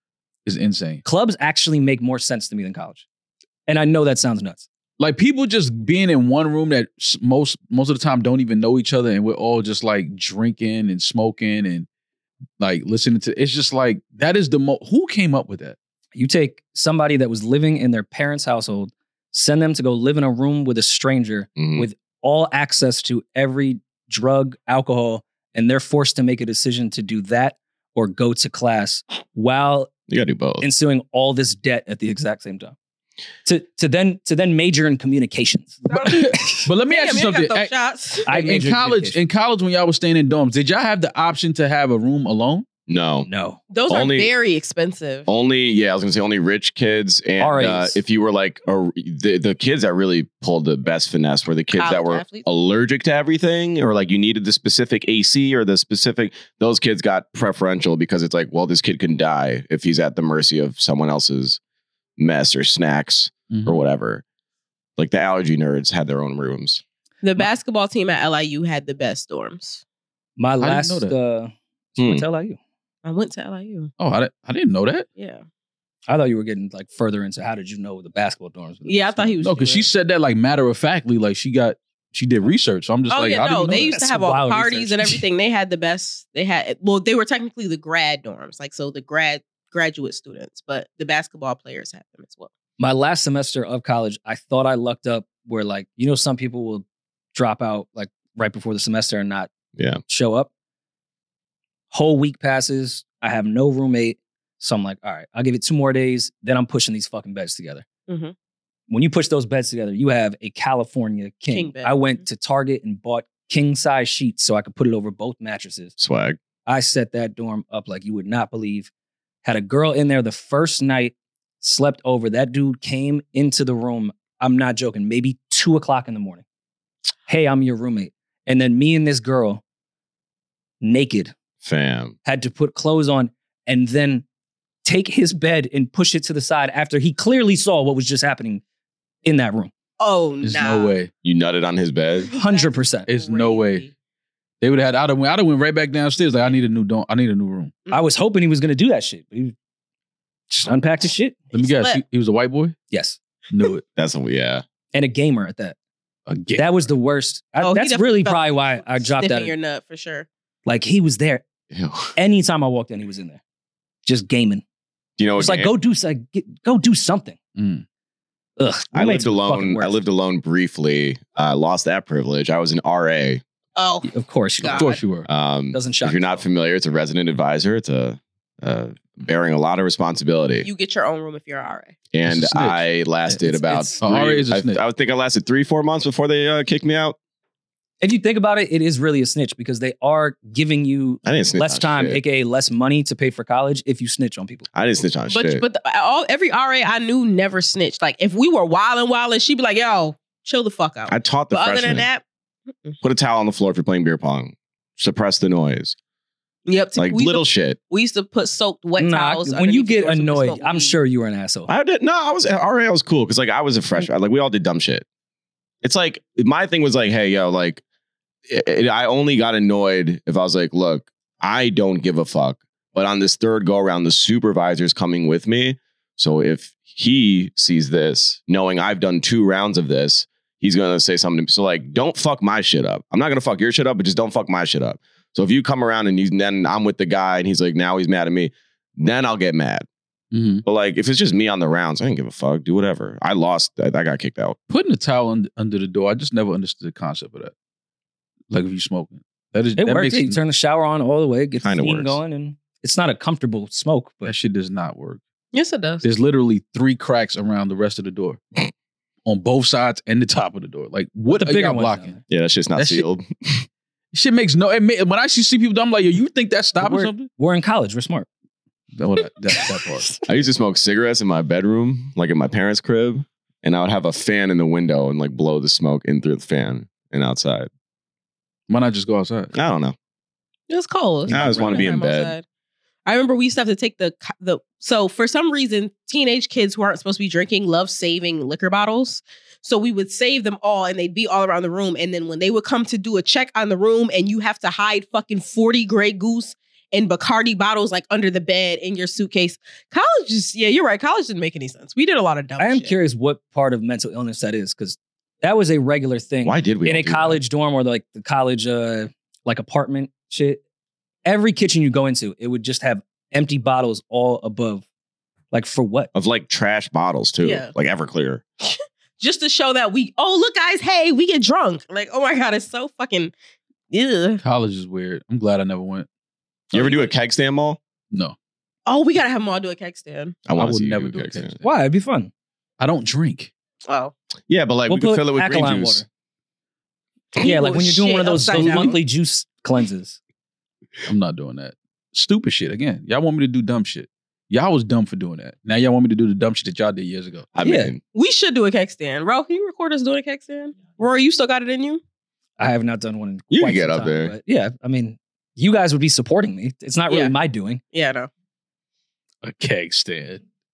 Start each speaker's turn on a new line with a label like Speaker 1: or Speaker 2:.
Speaker 1: is insane.
Speaker 2: Clubs actually make more sense to me than college. And I know that sounds nuts.
Speaker 1: Like people just being in one room that s- most most of the time don't even know each other, and we're all just like drinking and smoking and like listening to. It's just like that is the mo. Who came up with that?
Speaker 2: You take somebody that was living in their parents' household, send them to go live in a room with a stranger,
Speaker 3: Mhm.
Speaker 2: with all access to every drug, alcohol, and they're forced to make a decision to do that or go to class while
Speaker 3: you gotta do both.
Speaker 2: ensuing all this debt at the exact same time. To to then to then major in communications.
Speaker 1: But let me ask
Speaker 4: Damn,
Speaker 1: you
Speaker 4: y'all got
Speaker 1: something.
Speaker 4: those
Speaker 1: Hey,
Speaker 4: shots.
Speaker 2: I
Speaker 1: in
Speaker 2: majored in
Speaker 1: college,
Speaker 2: communication.
Speaker 1: in college, when y'all was staying in dorms, did y'all have the option to have a room alone?
Speaker 3: no,
Speaker 2: No.
Speaker 4: Those
Speaker 3: Only-
Speaker 4: are very expensive.
Speaker 1: Oh,
Speaker 3: only yeah. I was gonna say only rich kids and uh,
Speaker 2: RAs.
Speaker 3: if you were like a, the the kids that really pulled the best finesse were the kids that
Speaker 4: College
Speaker 3: were
Speaker 4: athletes?
Speaker 3: allergic to everything or like you needed the specific AC or the specific. Those kids got preferential because it's like, well, this kid can die if he's at the mercy of someone else's mess or snacks. or
Speaker 2: Mm-hmm.
Speaker 3: whatever. Like the allergy nerds had their own rooms.
Speaker 4: the basketball team at LIU had the best dorms.
Speaker 2: My
Speaker 1: didn't
Speaker 2: last
Speaker 1: know that.
Speaker 2: uh
Speaker 3: Hmm.
Speaker 2: what the hell are you?
Speaker 4: I went to LIU.
Speaker 1: Oh, I, di- I didn't know that.
Speaker 4: Yeah.
Speaker 2: I thought you were getting like further into how did you know the basketball dorms? were the
Speaker 4: Yeah, I
Speaker 2: best
Speaker 4: thought he was.
Speaker 1: No, because she
Speaker 4: doing-
Speaker 1: said that like matter of factly, like she got she did research. So I'm just
Speaker 4: Oh
Speaker 1: like,
Speaker 4: yeah,
Speaker 1: I didn't know
Speaker 4: no, they
Speaker 1: that.
Speaker 4: used to
Speaker 2: That's
Speaker 4: have all
Speaker 2: wild
Speaker 4: parties
Speaker 2: research.
Speaker 4: and everything. They had the best. They had well, they were technically the grad dorms, like so the grad graduate students, but the basketball players had them as well.
Speaker 2: my last semester of college, I thought I lucked up where like, you know, some people will drop out like right before the semester and not
Speaker 3: Yeah.
Speaker 2: show up. Whole week passes. I have no roommate. So I'm like, all right, I'll give it two more days. Then I'm pushing these fucking beds together.
Speaker 4: Mhm.
Speaker 2: When you push those beds together, you have a California king.
Speaker 4: King bed.
Speaker 2: I went
Speaker 4: Mhm.
Speaker 2: to Target and bought king size sheets so I could put it over both mattresses.
Speaker 3: Swag.
Speaker 2: I set that dorm up like you would not believe. Had a girl in there the first night, slept over. That dude came into the room. I'm not joking, maybe two o'clock in the morning. Hey, I'm your roommate. And then me and this girl, naked,
Speaker 3: Fam.
Speaker 2: had to put clothes on and then take his bed and push it to the side after he clearly saw what was just happening in that room.
Speaker 4: Oh
Speaker 1: There's
Speaker 4: nah.
Speaker 1: no way.
Speaker 3: You nutted on his bed.
Speaker 2: 100%.
Speaker 1: There's no way. They would have had I'd have went, I'd have went right back downstairs. Like, I need a new dorm. I need a new room.
Speaker 2: I was hoping he was going to do that shit. He just unpacked his shit.
Speaker 1: Let me guess.
Speaker 4: slept.
Speaker 1: He, he was a white boy?
Speaker 2: Yes.
Speaker 1: Knew it.
Speaker 3: That's what yeah.
Speaker 2: And a gamer at that.
Speaker 1: Again.
Speaker 2: That was the worst. I-
Speaker 4: Oh, he
Speaker 2: that's
Speaker 4: definitely
Speaker 2: really
Speaker 4: felt
Speaker 2: probably why I dropped
Speaker 4: Sniffing
Speaker 2: out. of-
Speaker 4: your nut for sure.
Speaker 2: like he was there
Speaker 3: Ew.
Speaker 2: anytime I walked in. He was in there, just gaming.
Speaker 3: You know,
Speaker 2: It's like go do like get, go do something.
Speaker 1: Mm.
Speaker 2: Ugh,
Speaker 3: I
Speaker 2: roommates
Speaker 3: lived
Speaker 2: are the fucking
Speaker 3: alone. I
Speaker 2: worst.
Speaker 3: lived alone briefly. Uh, I lost that privilege. I was an RA.
Speaker 4: Oh,
Speaker 2: Of course, you
Speaker 4: God.
Speaker 1: Of course you were.
Speaker 3: Um,
Speaker 2: doesn't shock.
Speaker 3: if you're not
Speaker 2: yourself.
Speaker 3: familiar, it's a resident advisor. It's a uh, bearing a lot of responsibility.
Speaker 4: you get your own room if you're all right.
Speaker 3: and
Speaker 1: It's a snitch.
Speaker 3: I lasted
Speaker 2: It's-
Speaker 3: about.
Speaker 2: it's-
Speaker 3: three-
Speaker 1: Oh, RA is a
Speaker 3: I-
Speaker 1: snitch.
Speaker 3: I would think I lasted three, four months before they uh, kicked me out.
Speaker 2: if you think about it, it is really a snitch because they are giving you
Speaker 3: I didn't snitch
Speaker 2: less
Speaker 3: on
Speaker 2: time,
Speaker 3: shit.
Speaker 2: aka less money to pay for college if you snitch on people.
Speaker 3: I didn't snitch on
Speaker 4: But
Speaker 3: shit.
Speaker 4: but the, all every RA I knew never snitched. Like if we were wilding wilding, she'd be like, "Yo, chill the fuck out."
Speaker 3: I taught the
Speaker 4: but
Speaker 3: freshmen.
Speaker 4: other than that,
Speaker 3: put a towel on the floor if you're playing beer pong. Suppress the noise.
Speaker 4: yep.
Speaker 3: Like
Speaker 4: we
Speaker 3: little
Speaker 4: Used
Speaker 3: shit.
Speaker 4: to, we used to put soaked wet
Speaker 2: Nah,
Speaker 4: towels.
Speaker 2: when you
Speaker 4: underneath
Speaker 2: get
Speaker 4: the door so we could
Speaker 2: annoyed,
Speaker 4: smoke
Speaker 2: I'm
Speaker 4: weed.
Speaker 2: sure you were an asshole.
Speaker 3: I did no, I was RA I was cool because like I was a freshman. Like we all did dumb shit. It's like my thing was like, hey, yo, like it, it- I only got annoyed if I was like, look, I don't give a fuck. But on this third go around, the supervisor's coming with me. So if he sees this, knowing I've done two rounds of this, he's gonna say something to me. So like, don't fuck my shit up. I'm not gonna fuck your shit up, but just don't fuck my shit up. So if you come around and you then I'm with the guy and he's like, now he's mad at me, then I'll get mad.
Speaker 1: Mm-hmm.
Speaker 3: But like, if it's just me on the rounds, I didn't give a fuck. Do whatever. I lost. I, I got kicked out.
Speaker 1: Putting a towel un- under the door, I just never understood the concept of that. Like if you smoking, that is
Speaker 2: It
Speaker 1: that
Speaker 2: works.
Speaker 1: makes
Speaker 2: yeah, You turn the shower on all the way, get the
Speaker 3: Kinda
Speaker 2: steam
Speaker 3: works.
Speaker 2: going, and it's not a comfortable smoke,
Speaker 1: that
Speaker 2: but
Speaker 1: shit does not work.
Speaker 4: Yes, it does.
Speaker 1: There's literally three cracks around the rest of the door, on both sides and the top of the door. Like what
Speaker 3: oh,
Speaker 2: the
Speaker 1: are
Speaker 2: bigger
Speaker 1: y'all
Speaker 2: ones
Speaker 1: blocking?
Speaker 2: though.
Speaker 3: Yeah, that's just not
Speaker 1: That shit-
Speaker 3: sealed.
Speaker 1: Shit makes no. It ma- when I see see people, I'm like, yo, you think that's stopping
Speaker 2: We're-
Speaker 1: something?
Speaker 2: We're in college. We're smart.
Speaker 1: No, that, that, that part.
Speaker 3: I used to smoke cigarettes in my bedroom, like in my parents' crib, and I would have a fan in the window and like blow the smoke in through the fan and outside.
Speaker 1: Why not just go outside?
Speaker 3: I don't know.
Speaker 4: It was cold.
Speaker 3: I always wanna be in
Speaker 4: Time
Speaker 3: bed.
Speaker 4: outside. I remember we used to have to take the co- the so for some reason teenage kids who aren't supposed to be drinking love saving liquor bottles. So we would save them all and they'd be all around the room and then when they would come to do a check on the room and you have to hide fucking 40 Grey Goose and Bacardi bottles like under the bed in your suitcase. College just yeah, you're right. College didn't make any sense. We did a lot of
Speaker 3: Oh,
Speaker 4: dumb
Speaker 2: I am
Speaker 4: shit.
Speaker 2: curious what part of mental illness that is because that was a regular thing
Speaker 3: Why did we
Speaker 2: in
Speaker 3: all
Speaker 2: a
Speaker 3: do that?
Speaker 2: college dorm or like the college uh like apartment shit. Every kitchen you go into, it would just have empty bottles all above. Like for what?
Speaker 3: of like trash bottles too,
Speaker 4: Yeah.
Speaker 3: like Everclear.
Speaker 4: Just to show that we oh look guys, hey, we get drunk. Like, oh my God, it's so fucking ew.
Speaker 1: College is weird. I'm glad I never went.
Speaker 2: Oh,
Speaker 3: You ever do a keg stand mall?
Speaker 1: No,
Speaker 4: Oh, we gotta have them all do a keg stand.
Speaker 3: I
Speaker 1: I
Speaker 3: want
Speaker 1: would
Speaker 3: to
Speaker 1: never do a keg stand.
Speaker 2: Why? It'd be fun.
Speaker 1: I don't drink.
Speaker 4: Oh.
Speaker 3: Yeah, but like
Speaker 2: We'll
Speaker 3: we could
Speaker 2: put
Speaker 3: fill it with green
Speaker 2: alkaline
Speaker 3: juice.
Speaker 2: Yeah, like when you're doing one of those,
Speaker 4: People
Speaker 2: those
Speaker 4: shit upside down.
Speaker 2: monthly juice cleanses.
Speaker 1: I'm not doing that. Stupid shit again. Y'all want me to do dumb shit. Y'all was dumb for doing that. Now y'all want me to do the dumb shit that y'all did years ago.
Speaker 3: I
Speaker 2: Yeah.
Speaker 3: mean,
Speaker 4: We should do a keg stand. Ro, can you record us doing a keg stand? Rory, you still got it in you?
Speaker 2: I have not done one in
Speaker 3: You
Speaker 2: quite
Speaker 3: can get
Speaker 2: some
Speaker 3: up
Speaker 2: time,
Speaker 3: there.
Speaker 2: but yeah, I mean, you guys would be supporting me. It's not really
Speaker 4: Yeah.
Speaker 2: my doing.
Speaker 4: Yeah, no.
Speaker 1: A keg stand.